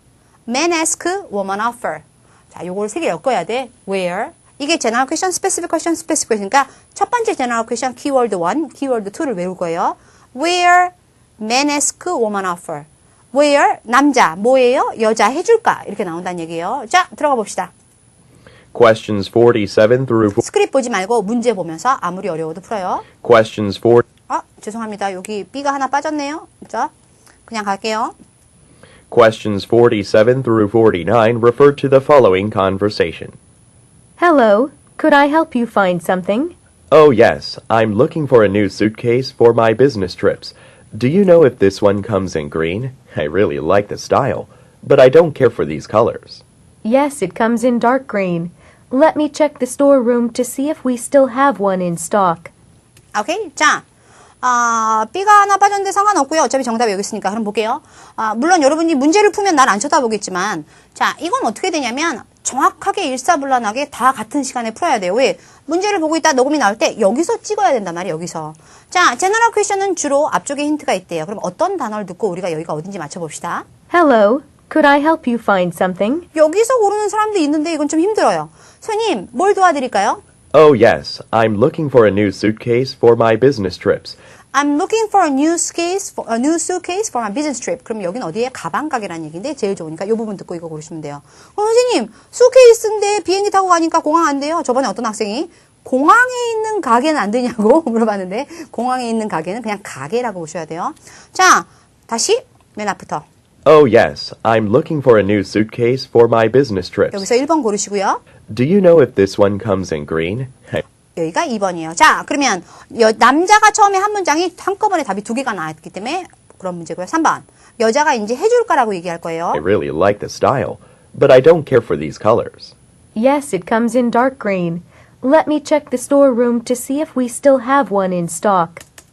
men ask, woman offer. 자, 요걸 세 개 엮어야 돼. Where 이게 general question, specific question, specific question이니까 첫 번째 general question keyword 1, keyword 2를 외울 거예요. Where men ask, woman offer. Where 남자 뭐예요? 여자 해줄까? 이렇게 나온다는 얘기예요. 자, 들어가 봅시다. Questions 47 through 스크립 보지 말고 문제 보면서 아무리 어려워도 풀어요. questions 4 아, 죄송합니다. 여기 B가 하나 빠졌네요. 자, 그냥 갈게요. questions 47 through 49 refer to the following conversation. Hello, could I help you find something? Oh, yes. I'm looking for a new suitcase for my business trips. Do you know if this one comes in green? I really like the style, but I don't care for these colors. Yes, it comes in dark green. Let me check the storeroom to see if we still have one in stock. Okay. 자. 아, B가 하나 빠졌는데 상관없고요. 어차피 정답이 여기 있으니까 그럼 볼게요. 아, 물론 여러분이 문제를 풀면 날 안 쳐다보겠지만 자, 이건 어떻게 되냐면 정확하게 일사불란하게 다 같은 시간에 풀어야 돼요. 왜? 문제를 보고 있다 녹음이 나올 때 여기서 찍어야 된단 말이에요. 여기서. 자, 제너럴 퀘션은 주로 앞쪽에 힌트가 있대요. 그럼 어떤 단어를 듣고 우리가 여기가 어딘지 맞춰봅시다. Hello, could I help you find something? 여기서 고르는 사람도 있는데 이건 좀 힘들어요. 손님, 뭘 도와드릴까요? Oh yes, I'm looking for a new suitcase for my business trips. I'm looking for a new suitcase, for, a new suitcase for my business trip. 그럼 여기는 어디에 가방 가게라는 얘기인데 제일 좋으니까 이 부분 듣고 이거 고르시면 돼요. 어, 선생님, 수케이스인데 비행기 타고 가니까 공항 안 돼요. 저번에 어떤 학생이 공항에 있는 가게는 안 되냐고 물어봤는데 공항에 있는 가게는 그냥 가게라고 보셔야 돼요. 자, 다시 맨 앞부터. Oh yes, I'm looking for a new suitcase for my business trips. 여기서 1번 고르시고요. Do you know if this one comes in green? I 여기가 2번이에요. 자, 그러면 여, 남자가 처음에 한 문장이 한꺼번에 답이 두 개가 나왔기 때문에 그런 문제고요. 3번. 여자가 이제 해줄까라고 얘기할 거예요. really like the style, but I don't care for these colors. Yes, it comes in dark green. Let me check the storeroom to see if we still have one in stock.